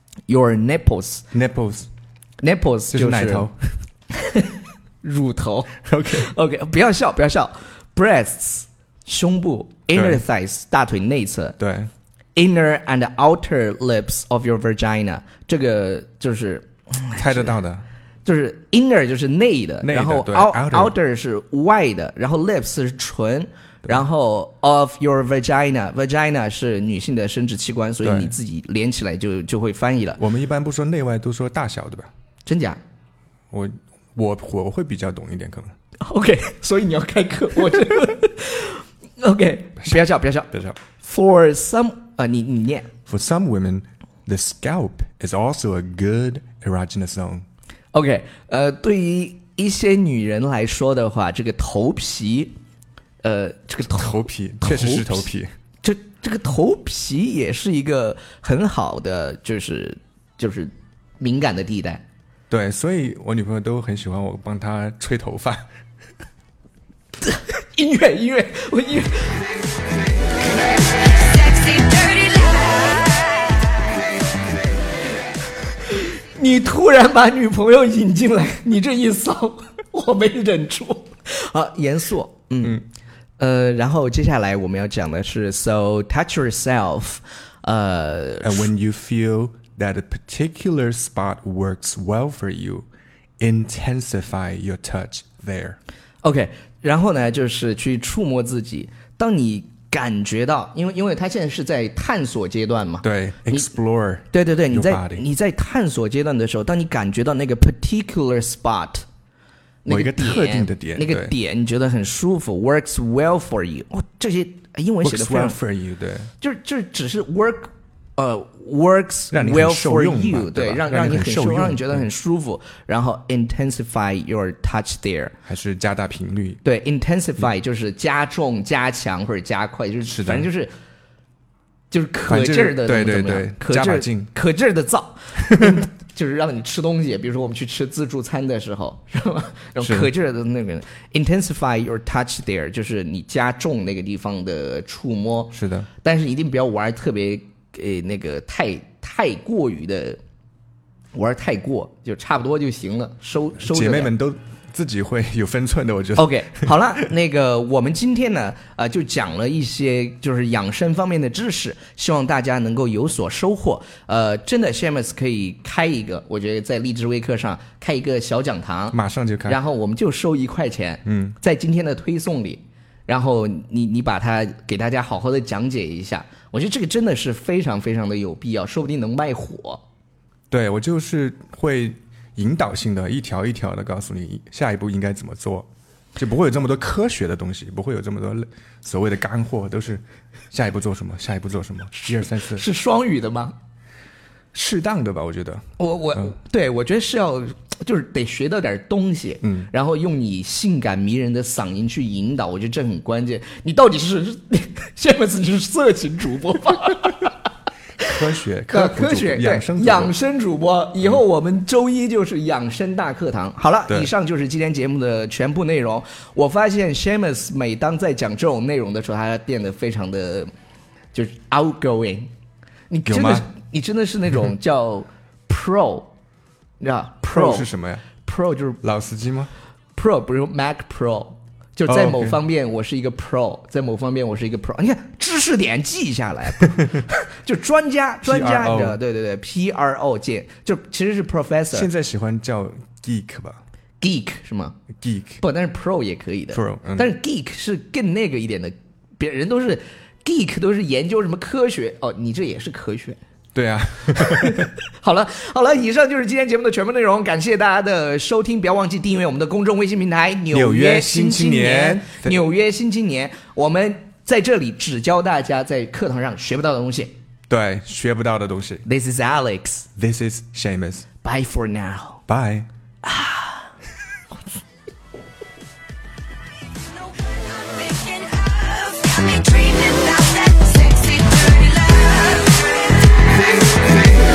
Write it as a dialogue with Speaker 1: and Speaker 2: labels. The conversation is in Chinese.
Speaker 1: Your nipples,
Speaker 2: nipples
Speaker 1: nipples 就
Speaker 2: 就是奶头。
Speaker 1: 乳头。
Speaker 2: OK
Speaker 1: OK，不要笑，不要笑。Breasts，胸部；inner
Speaker 2: 对
Speaker 1: thighs，大腿内侧
Speaker 2: 对
Speaker 1: ；inner and outer lips of your vagina，这个就是
Speaker 2: 猜得到的
Speaker 1: 就是 inner 就是内的，
Speaker 2: 内的
Speaker 1: 然后
Speaker 2: 对
Speaker 1: out
Speaker 2: outer
Speaker 1: outer 是外的，然后 lips 是唇，然后 of your vagina vagina 是女性的生殖器官，所以
Speaker 2: 对
Speaker 1: 你自己连起来就就会翻译了，
Speaker 2: 我们一般不说内外都说大小对吧我我我会比较懂一点可
Speaker 1: 真
Speaker 2: 能
Speaker 1: 假？OK，所以 你要开课，我觉得 OK，不要笑，不要笑。For some 啊、你你念
Speaker 2: uh, For some women, the scalp is also a good erogenous zone.
Speaker 1: OK，呃，对于一些女人来说的话，这个头皮，呃，这个头
Speaker 2: 头皮确实是头皮，
Speaker 1: 这这个头皮也是一个很好的，就是就是敏感的地带。
Speaker 2: 对，所以我女朋友都很喜欢我帮她吹头发。
Speaker 1: 音乐，音乐，我音乐。
Speaker 3: Sexy, dirty lies.
Speaker 1: 你突然把女朋友引进来，你这一骚，我没忍住。好，严肃，嗯，呃，然后接下来我们要讲的是，so touch yourself，呃，
Speaker 2: And when you feel that a particular spot works well for you, intensify your touch there.
Speaker 1: OK，然后呢，就是去触摸自己。当你感觉到，因为因为他现在是在探索阶段嘛，
Speaker 2: 对，explore，
Speaker 1: 对对对，你
Speaker 2: your
Speaker 1: 在
Speaker 2: body
Speaker 1: 你在探索阶段的时候，当你感觉到那个 particular spot，那
Speaker 2: 某一个特定的
Speaker 1: 点，
Speaker 2: 点
Speaker 1: 那个
Speaker 2: 对
Speaker 1: 点你觉得很舒服，works well for you。哇，这些英文写的
Speaker 2: works
Speaker 1: 非常
Speaker 2: well for you，对，
Speaker 1: 就是就是只是 work 呃 works
Speaker 2: 让你很
Speaker 1: well
Speaker 2: 受
Speaker 1: for
Speaker 2: 用嘛
Speaker 1: you，
Speaker 2: 对吧
Speaker 1: 让
Speaker 2: 让你
Speaker 1: 你
Speaker 2: 很
Speaker 1: 很
Speaker 2: 受
Speaker 1: 受，
Speaker 2: 用
Speaker 1: 让你觉得很舒服，然后 intensify your touch there。
Speaker 2: 还是加大频率，
Speaker 1: 对，intensify 就是加重、加强或者加快，就是
Speaker 2: 嗯是的
Speaker 1: 反正就是就是可
Speaker 2: 反正
Speaker 1: 劲儿的，
Speaker 2: 对
Speaker 1: 怎么
Speaker 2: 对
Speaker 1: 怎么样
Speaker 2: 对
Speaker 1: 可
Speaker 2: 加
Speaker 1: 劲
Speaker 2: 把
Speaker 1: 儿
Speaker 2: 劲
Speaker 1: 可劲儿的造， 就是让你吃东西，比如说我们去吃自助餐的时候， 是吧？然后
Speaker 2: 是
Speaker 1: 可劲儿的那个 intensify your touch there，就是你加重那个地方的触摸，
Speaker 2: 是的，
Speaker 1: 但是一定不要玩儿特别呃那个太太过于的。玩儿太过就差不多就行了，收收着
Speaker 2: 姐妹
Speaker 1: 点。
Speaker 2: 们都自己会有分寸的，我觉得。
Speaker 1: OK，好了，那个我们今天呢，呃，就讲了一些就是养生方面的知识，希望大家能够有所收获。呃，真的，Shamus 可以开一个，我觉得在励志微课上开一个小讲堂，
Speaker 2: 马上就开，
Speaker 1: 然后我们就收一块钱，嗯，在今天的推送里，然后你你把它给大家好好的讲解一下，我觉得这个真的是非常非常的有必要，说不定能卖火。
Speaker 2: 对我就是会引导性的，一条一条的告诉你下一步应该怎么做，就不会有这么多科学的东西，不会有这么多类所谓的干货，都是下一步做什么，下一步做什么，一二三四，
Speaker 1: 是双语的吗？
Speaker 2: 适当的吧，我觉得。
Speaker 1: 我我、对我觉得是要就是得学到点东西，嗯，然后用你性感迷人的嗓音去引导，我觉得这很关键。你到底是 下面是你是色情主播吧？
Speaker 2: 科学、科普主
Speaker 1: 呃科学对
Speaker 2: 养生主
Speaker 1: 养生主播，以后我们周一就是养生大课堂。好了，
Speaker 2: 对
Speaker 1: 以上就是今天节目的全部内容。我发现 Shamus 每当在讲这种内容的时候，他变得非常的就是 outgoing。你真
Speaker 2: 有
Speaker 1: 的
Speaker 2: 吗
Speaker 1: 是，你真的是那种 叫 pro，你知道
Speaker 2: pro 是什么呀？
Speaker 1: pro 就是
Speaker 2: 老司机吗？
Speaker 1: Pro，比如 Mac Pro，就
Speaker 2: 哦
Speaker 1: 在
Speaker 2: ，OK
Speaker 1: 某方面我是一个 Pro，、在某方面我是一个 Pro。你看知识点记下来， 就专家专家，
Speaker 2: PRO
Speaker 1: 你知道？对对对，P R O 键，就其实是 Professor
Speaker 2: 现在喜欢叫 geek 吧
Speaker 1: Geek 是吗？
Speaker 2: ，geek
Speaker 1: 不，但是 Pro 也可以的。
Speaker 2: Pro，嗯
Speaker 1: 但是 Geek 是更那个一点的，别人都是 Geek 都是研究什么科学哦，你这也是科学。
Speaker 2: 对啊，
Speaker 1: 好了，好了，以上就是今天节目的全部内容，感谢大家的收听，不要忘记订阅我们的公众微信平台《纽
Speaker 2: 纽约
Speaker 1: 新
Speaker 2: 新
Speaker 1: 青
Speaker 2: 青
Speaker 1: 年
Speaker 2: 年》。
Speaker 1: 纽约新青年，我们在这里只教大家在课堂上学不到的东西。
Speaker 2: 对，学不到的东西。
Speaker 1: This is Alex.
Speaker 2: This is Seamus.
Speaker 1: Bye for now.
Speaker 2: Bye.